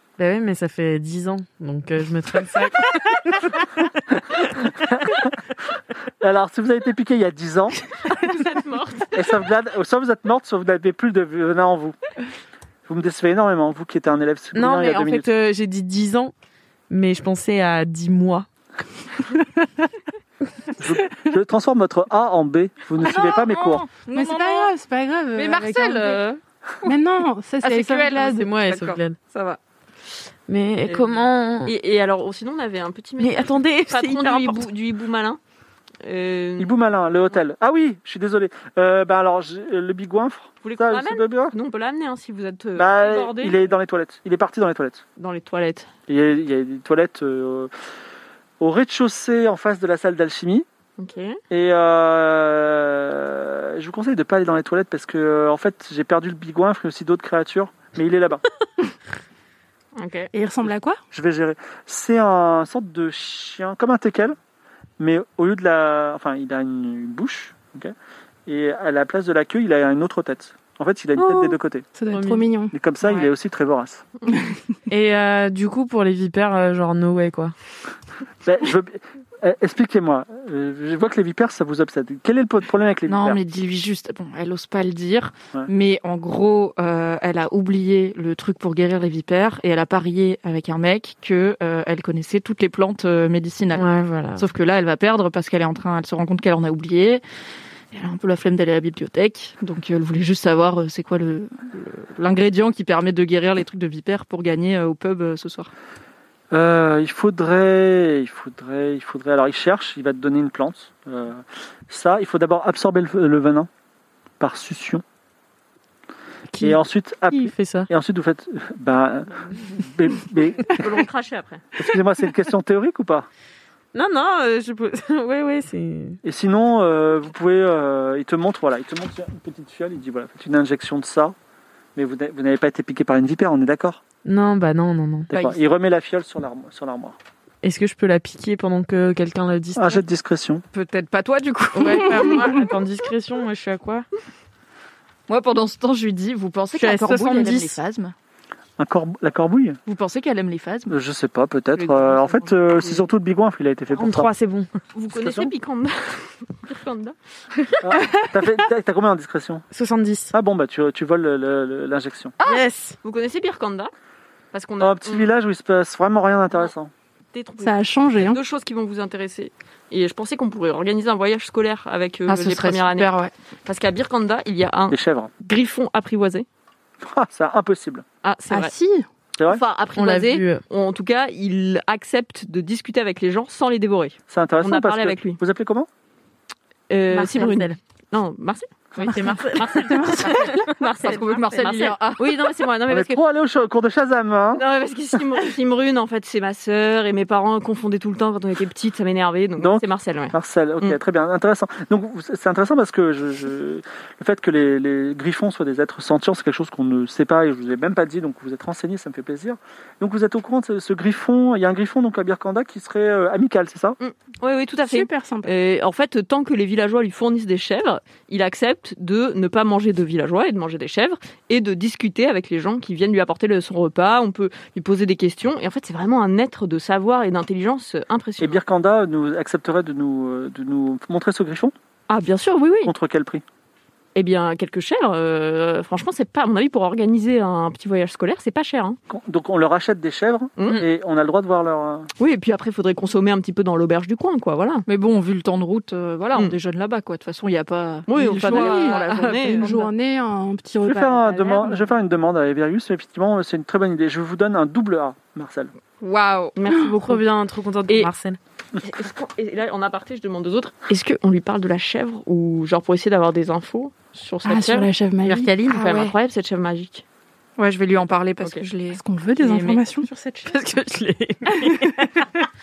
Bah oui mais ça fait 10 ans donc euh, je me traîne ça. Alors, si vous avez été piqué il y a 10 ans, et ça vous glade- soit vous êtes morte, soit vous n'avez plus de venin en vous. Vous me décevez énormément, vous qui étiez un élève secondaire non il y a mais deux en minutes. fait euh, j'ai dit 10 ans mais je pensais à 10 mois. Je transforme votre A en B. Vous Ah ne suivez pas mes cours. Mais c'est pas grave, c'est pas grave. Mais euh, Marcel, avec un- euh, Mais non, ça c'est Ah, c'est Ace of que elle, Glad. C'est moi et D'accord. Sauvegarde. ça va. Mais Et- comment Et, et alors, oh, sinon, on avait un petit Mais attendez, c'est patron hyper du important. hibou, du hibou malin. Euh, Hibou malin, le hôtel. Ah oui, je suis désolé. Euh, bah alors, j'ai- le bigouinfre. Vous voulez qu'on ça, l'amène c'est pas bien. Nous, on peut l'amener hein, si vous êtes euh, Bah, débordés il est dans les toilettes. Il est parti dans les toilettes. dans les toilettes. Il y a, il y a des toilettes euh, au rez-de-chaussée en face de la salle d'alchimie. Ok. Et euh, je vous conseille de ne pas aller dans les toilettes parce que, euh, en fait, j'ai perdu le bigouinfre et aussi d'autres créatures. Mais il est là-bas. Ok. Et il ressemble à quoi je vais gérer. C'est un sorte de chien, comme un teckel, mais au lieu de la. Enfin, il a une, une bouche, ok et à la place de la queue, il a une autre tête. En fait, il a une tête Oh. des deux côtés. Ça doit Trop être trop mignon. Et comme ça, il Ouais. est aussi très vorace. Et euh, du coup pour les vipères euh, genre no way quoi. Ben, je veux- Eh, Expliquez-moi. Euh, Je vois que les vipères, ça vous obsède. Quel est le po- problème avec les Non, vipères mais dis-lui juste. Bon, elle ose pas le dire, Ouais. mais en gros, euh, elle a oublié le truc pour guérir les vipères et elle a parié avec un mec que euh, elle connaissait toutes les plantes euh, médicinales. Ouais voilà. Sauf que là, elle va perdre parce qu'elle est en train, elle se rend compte qu'elle en a oublié. Elle a un peu la flemme d'aller à la bibliothèque, donc euh, elle voulait juste savoir euh, c'est quoi le le- l'ingrédient qui permet de guérir les trucs de vipères pour gagner euh, au pub euh, ce soir. Euh, il faudrait, il faudrait, il faudrait. Alors, il cherche. Il va te donner une plante. Euh, ça, il faut d'abord absorber le, le venin par succion, Qui, et ensuite qui appliquer. fait ça Et ensuite, vous faites. Bah, bé- bé- On peut le recracher après. Excusez-moi, c'est une question théorique ou pas Non non, euh, je peux... ouais ouais, c'est Et sinon, euh, vous pouvez, euh, il te montre, voilà, il te montre une petite fiole, il dit voilà, faites une injection de ça, mais vous n'a- vous n'avez pas été piqué par une vipère, on est d'accord Non, bah non, non, non. D'accord. Il remet la fiole sur l'armo- sur l'armoire. Est-ce que je peux la piquer pendant que quelqu'un la distrait Un jet de discrétion. Peut-être pas toi du coup. Ouais, pas moi. Attends, discrétion, moi je suis à quoi Moi, pendant ce temps, je lui dis, vous pensez Je que la suis à corbouille, elle aime 70. les phasmes Un corbe- la corbouille Vous pensez qu'elle aime les phasmes Euh, Je sais pas, peut-être. Le Euh, en bigouin, fait, euh, c'est surtout le bigouin il a été fait pour ça. 43, c'est bon. Vous Discrétion. connaissez Picanda Picanda T'as fait- t'as- t'as combien en discrétion 70. Ah bon, bah tu, tu voles le- le- le- l'injection. yes Vous connaissez Birkanda Parce qu'on Dans a un petit on- village où il se passe vraiment rien d'intéressant. détrompé. Ça a changé. Hein. deux choses qui vont vous intéresser. Et je pensais qu'on pourrait organiser un voyage scolaire avec euh, Ah, ce les serait premières années. super, ouais. Parce qu'à Birkanda, il y a un Des chèvres. griffon apprivoisé. Ah, c'est impossible. Ah, c'est Ah vrai. si ouais. Enfin, On l'a apprivoisé. vu. euh, En tout cas, il accepte de discuter avec les gens sans les dévorer. C'est intéressant On a parce parlé que avec lui. vous appelez comment Euh, Marcel. Cybruno. Non, Marcel Oui, c'est Marcel. Marcel. Marcel. Marcel. Parce que Marcel, il y a A. Oui, non, mais c'est moi. Non, mais On parce est que... trop allé au ch- cours de Shazam. hein. Non, mais parce que ce qui me- ce qui me ruine, en fait, c'est ma sœur et mes parents confondaient tout le temps quand on était petites, ça m'énervait. Donc, Donc, c'est Marcel, ouais. Marcel, ok, Mm. très bien, intéressant. Donc vous- c'est intéressant parce que je, je- le fait que les, les griffons soient des êtres sentients, c'est quelque chose qu'on ne sait pas et je vous ai même pas dit, donc vous êtes renseigné, ça me fait plaisir. Donc vous êtes au courant de ce, ce griffon, il y a un griffon donc à Birkanda qui serait euh, amical, c'est ça Oui, oui, tout à fait. Super sympa. Et Euh, en fait, tant que les villageois lui fournissent des chèvres, il accepte de ne pas manger de villageois et de manger des chèvres et de discuter avec les gens qui viennent lui apporter le- son repas. On peut lui poser des questions. Et en fait, c'est vraiment un être de savoir et d'intelligence euh, Et impressionnant. Birkanda nous accepterait de nous, euh, de nous montrer ce griffon Ah, bien sûr, oui, oui. Contre quel prix Eh bien, quelques chèvres, euh, franchement, c'est pas, à mon avis, pour organiser un petit voyage scolaire, c'est pas cher. hein. Quand- Donc on leur achète des chèvres Mhm. et on a le droit de voir leur... euh, Oui, et puis après, il faudrait consommer un petit peu dans l'auberge du coin, quoi, voilà. Mais bon, vu le temps de route, euh, voilà, on Mm. déjeune là-bas, quoi. De toute façon, il n'y a pas. Oui, mille on fait choix des- à- la à- journée, à- Une journée, un petit Je repas. vais, Bah, faire à un la demande, taverne. je vais faire une demande à Everius, effectivement c'est une très bonne idée. Je vous donne un double A, Marcel. Waouh Merci beaucoup. Trop bien, trop contente pour Et- Marcel. Est-ce qu'on- Et là, en aparté, je demande aux autres, est-ce qu'on lui parle de la chèvre ou genre pour essayer d'avoir des infos sur cette Ah, sur chèvre Ah, la chèvre magique. Vercaline. C'est quand même ouais. incroyable cette chèvre magique. Ouais, je vais lui en parler parce Ok. que je l'ai. Est-ce qu'on veut des Mais- mais- informations Sur cette Parce que je l'ai.